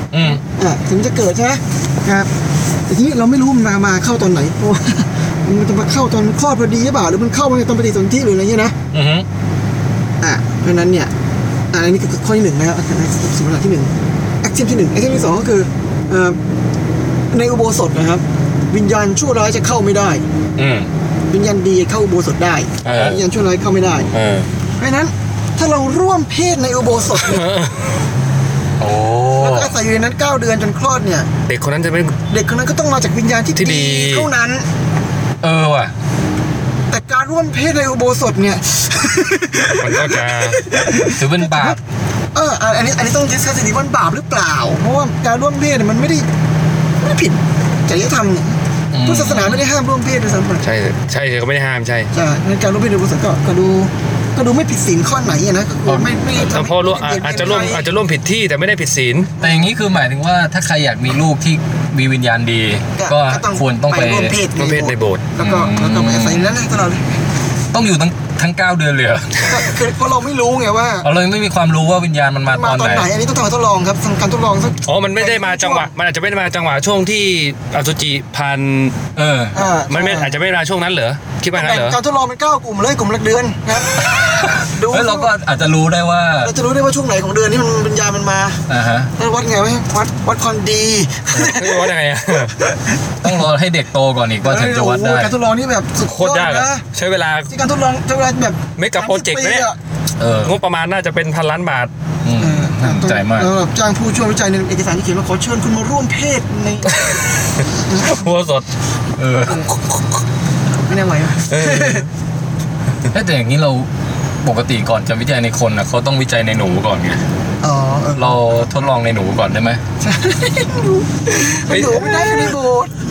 อืม อ่ะถึงจะเกิดใช่ไหมครับแต่ทีนี้เราไม่รู้มันมามาเข้าตอนไหนเพราะ ว่ามันจะมาเข้าตอนคลอดพอดีหรือเปล่าหรือมันเข้ามาในตอนปฏิสนธิหรืออะไรเงี้ยนะ อืม อ่ะเพราะฉะนั้นเนี่ยอะอันนี้คือข้อที่หนึ่งนะครับสมมติที่หนึ่งแอคทีฟที่หนึ่งแอคทีฟที่สองก็คือเอ่อในอุโบสถนะครับ วิญญาณชั่วร้ายจะเข้าไม่ได้ อืม วิญญาณดีเข้าอุโบสถได้ เออ วิญญาณชั่วร้ายเข้าไม่ได้ เออ เพราะฉะนั้นถ้าเราร่วมเพศในอุโบสถเนี่ย โอ้ แล้วก็อาศัยอยู่ในนั้นเก้าเดือนจนคลอดเนี่ย เด็กคนนั้นจะเป็น เด็กคนนั้นก็ต้องมาจากวิญญาณที่ ที่ดี ดีเท่านั้น เออว่ะ แต่การร่วมเพศในอุโบสถเนี่ย มันก็จะ ถือเป็นบาป เอออ่ะอันนี้อันนี้ต้องดิสคัสดีว่ามันบาปหรือเปล่า เพราะว่าการร่วมเพศเนี่ยมันไม่ได้ไม่ได้ผิดจริยธรรมเนี่ย อืม พุทธศาสนาไม่ได้ห้ามร่วมเพศด้วยซ้ำไป ใช่ ใช่เขาไม่ได้ห้ามใช่ ใช่งั้นการร่วมเพศในอุโบสถก็ก็ดูก็ดูไม่ผิดศีลข้อไหนอะนะก็คือไม่ไม่ แต่ ทำให้ พอร่วม เบียดเบียน อาจจะร่วม ใค อาจจะร่วมผิดที่แต่ไม่ได้ผิดศีล แต่อย่างนี้คือหมายถึงว่าถ้าใครอยากมีลูกที่มีวิญญาณดี ก็ควรต้องไป ร่วมเพศ ร่วมเพศในโบสถ์ แล้วก็ อืม แล้วก็ไปอาศัยในนั้นตลอดเลย ต้องอยู่ทั้งทั้งเก้าเดือนเลยเหรอ ก็คือเพราะเราไม่รู้ไงว่า เอาเลยไม่มีความรู้ว่าวิญญาณมันมา มา ตอน ตอน ไห ไห น นอันนี้ต้องทำการทดลองครับทำการทดลองสัก อ๋อ มันไม่ได้มาจังหวะ มันอาจจะไม่ได้มาจังหวะช่วงที่อสุจิพัน เออ อ่า มันไม่อาจจะไม่ได้มาช่วงนั้นเหรอ คิดว่างั้ แบ่ น ง เหรอ การทดลองเป็นเก้ากลุ่มเลยกลุ่มละเดือน นะครับดู เฮ้ยเราก็อาจจะรู้ได้ว่า เราจะรู้ได้ว่าช่วงไหนของเดือนนี่มันปัญญามันมา อ่าฮะ นั่นวัดไงไหมวัดวัดความดี ไม่รู้ว่ายังไงอะ ต้องรอให้เด็กโตก่อนอีกว่าถึงจะวัดได้ โอ้โหการทดลองนี่แบบสุด โคตรยากอะ นะ ใช้เวลา ที่การทดลองใช้เวลาแบบ ไม่กับโปรเจกต์ไหมเนี่ย สาสิบปีอะ เออง บประมาณน่าจะเป็นพันล้านบาท อืมน่าสนใจมาก แล้วแบบจ้างผู้ช่วยวิจัยในเอกสารที่เขียนว่าขอเชิญคุณมาร่วมเพศใน หัวสด เออ ไม่ได้ไหวอะ เอ้ยแต่อย่างนี้เราปกติก่อนจะวิจัยในคนนะเขาต้องวิจัยในหนูก่อนไง อ๋อเออ เราทดลองในหนูก่อนได้ไหม ไม่ หนูไม่ได้อยู่ในโบสถ์